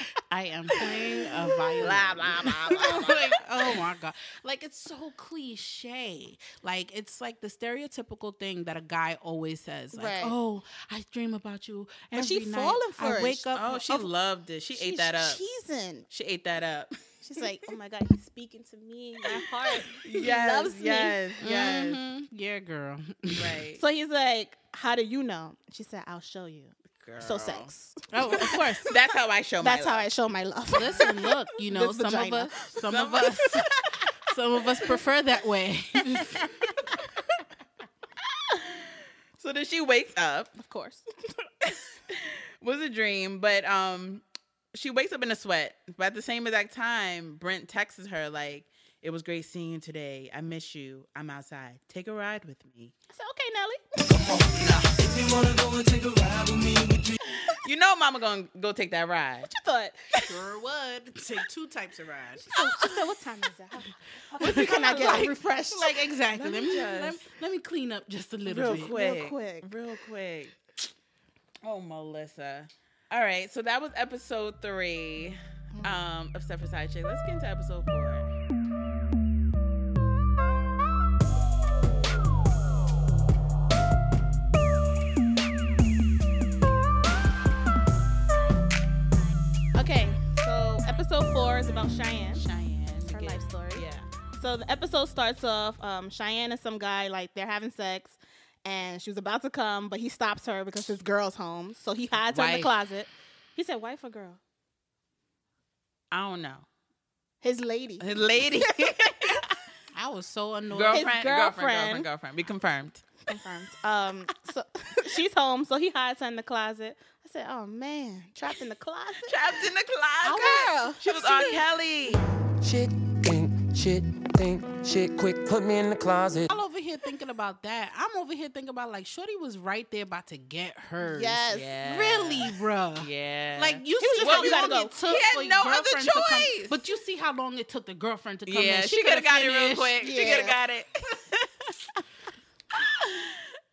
I am playing a violin. like, my god! Like it's so cliche. Like it's like the stereotypical thing that a guy always says. Like, Right. oh, I dream about you every But she night. falling for I it. wake up. Oh, she of- loved it. She ate that up. cheesing. She ate that up. She's like, "Oh my god, he's speaking to me, my heart. He yes, loves me." yes, yes. Mhm. Yeah, girl. Right. So he's like, "How do you know?" She said, "I'll show you." Girl. So sex. oh, of course. That's how I show my That's how love. I show my love. Listen, look, you know, some vagina. of us, some, Some of us, some of us prefer that way. So then she wakes up. of course. was a dream, but um, she wakes up in a sweat. But at the same exact time, Brent texts her like, "It was great seeing you today. I miss you. I'm outside. Take a ride with me." I said, "Okay, Nelly." You know, Mama gonna go take that ride. What you thought? sure would. Take two types of rides. She said, "What time is it? What can I get refreshed?" Like exactly. Let me, just- let, me- let me clean up just a little Real bit. quick, real quick. real quick. Oh, Melissa. All right, so that was episode three um, of Step Aside Chick. Let's get into episode four. About Cheyenne. Cheyenne, Her life story. Yeah. So the episode starts off um, Cheyenne and some guy like they're having sex, and she was about to come, but he stops her because his girl's home. So he hides her in the closet. He said, "Wife or girl?" I don't know. His lady. His lady, I was so annoyed. girlfriend, girlfriend, girlfriend. girlfriend, girlfriend. Be confirmed. Confirmed. Um, so she's home, so he hides her in the closet. I said, "Oh man, trapped in the closet." Trapped in the closet. Girl. She was R. Kelly. Shit, think, shit, think, shit, quick, put me in the closet. I'm over here thinking about that. I'm over here thinking about like Shorty was right there about to get hers. Yes. Yeah. Really, bro. Yeah. Like you was see how "You long gotta it took He had for your no other girlfriend to come- choice. But you see how long it took the girlfriend to come yeah, in. she could have got it real finished. quick. She could have got it.